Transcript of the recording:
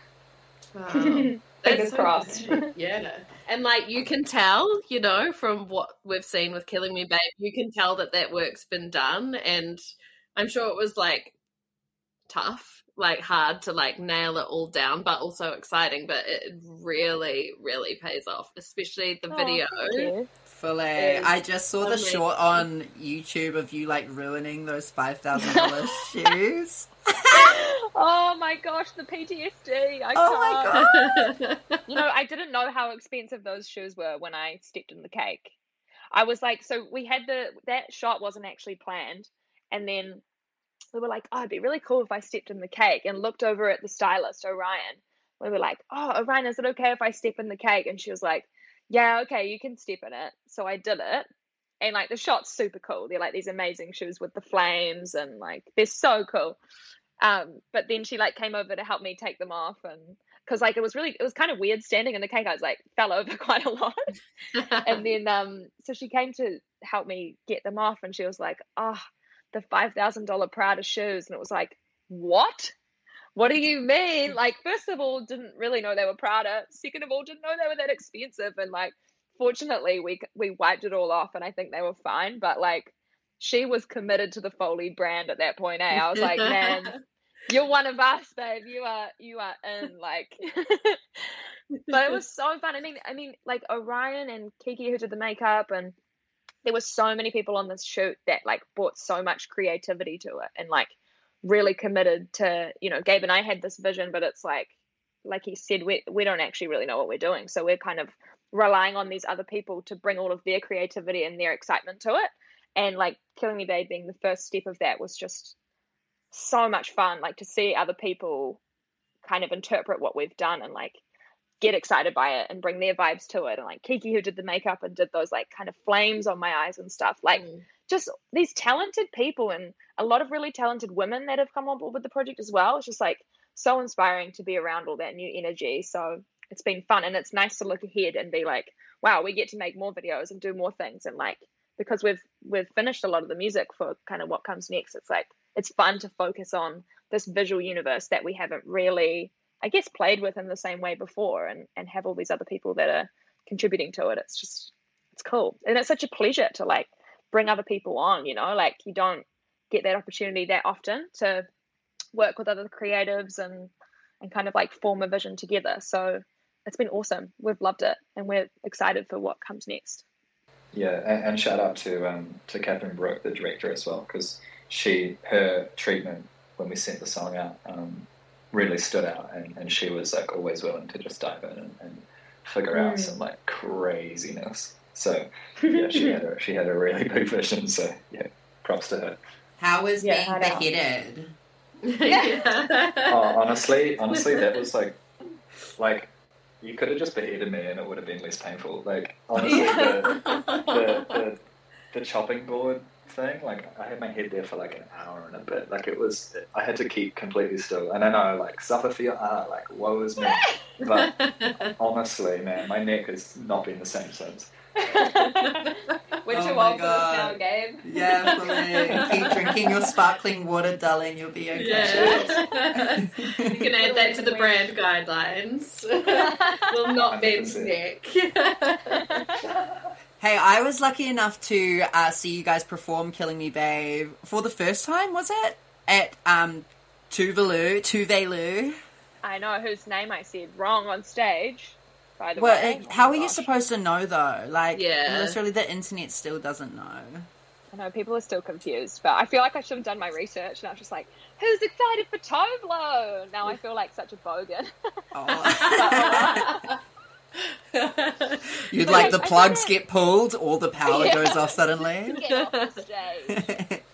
Wow. Fingers so crossed. good. Yeah. And like you can tell, you know, from what we've seen with Killing Me Babe, you can tell that that work's been done. And I'm sure it was like tough, like hard to like nail it all down, but also exciting. But it really, really pays off, especially the Oh, video. Thank you. Fully. Is I just saw the short on YouTube of you like ruining those five thousand dollars shoes. oh my gosh, the PTSD! I Oh my god! You know, I didn't know how expensive those shoes were when I stepped in the cake. I was like, so we had the that shot wasn't actually planned, and then we were like, oh, it'd be really cool if I stepped in the cake, and looked over at the stylist Orion. We were like, oh, Orion, is it okay if I step in the cake? And she was like, yeah, okay, you can step in it. So I did it, and like the shot's super cool. They're like these amazing shoes with the flames, and like they're so cool. Um, but then she like came over to help me take them off, and because like it was really it was kind of weird standing in the cake. I was like fell over quite a lot, and then um, so she came to help me get them off, and she was like, "Oh, the five thousand dollar Prada shoes," and it was like, "What? What do you mean?" Like, first of all, didn't really know they were Prada. Second of all, didn't know they were that expensive, and like, fortunately, we we wiped it all off, and I think they were fine. But like, she was committed to the Foley brand at that point. Eh? I was like, man you're one of us, babe. You are you are in like but it was so fun. I mean I mean like Orion and Kiki who did the makeup and there were so many people on this shoot that like brought so much creativity to it and like really committed to you know gabe and i had this vision but it's like like he said we, we don't actually really know what we're doing. So we're kind of relying on these other people to bring all of their creativity and their excitement to it. And like killing me babe being the first step of that was just so much fun like to see other people kind of interpret what we've done and like get excited by it and bring their vibes to it. And like kiki who did the makeup and did those like kind of flames on my eyes and stuff like mm. Just these talented people and a lot of really talented women that have come on board with the project as well it's just like so inspiring to be around all that new energy so it's been fun and it's nice to look ahead and be like wow we get to make more videos and do more things and like because we've we've finished a lot of the music for kind of what comes next it's like it's fun to focus on this visual universe that we haven't really I guess played with in the same way before and and have all these other people that are contributing to it. It's just it's cool. And it's such a pleasure to like bring other people on, you know, like you don't get that opportunity that often to work with other creatives and and kind of like form a vision together. So it's been awesome. We've loved it and we're excited for what comes next. Yeah, and, and shout out to um, to Catherine Brook, the director, as well, because she her treatment when we sent the song out um, really stood out, and, and she was like always willing to just dive in and, and figure mm. out some like craziness. So yeah, she had a she had a really big vision. So yeah, props to her. How was yeah, being beheaded? yeah. oh, honestly, honestly, that was like, like you could have just beheaded me and it would have been less painful. Like honestly, the, the, the, the chopping board thing. Like I had my head there for like an hour and a bit. Like it was, I had to keep completely still. And I know, like suffer for your art, like woe is me. But honestly, man, my neck has not been the same since. Which oh welcome now, Gabe. Yeah, Keep drinking your sparkling water, darling. You'll be okay. Yeah. you can add that to the brand guidelines. Will not bend neck. Hey, I was lucky enough to uh, see you guys perform "Killing Me, Babe" for the first time. Was it at um, Tuvalu? Tuvalu. I know whose name I said wrong on stage. By the well, way, oh how are you supposed to know though? Like, yeah. literally, the internet still doesn't know. I know people are still confused, but I feel like I should have done my research. And I was just like, "Who's excited for Tovlo?" Now I feel like such a bogan. Oh. You'd like the plugs get pulled, all the power yeah. goes off suddenly. Get off stage.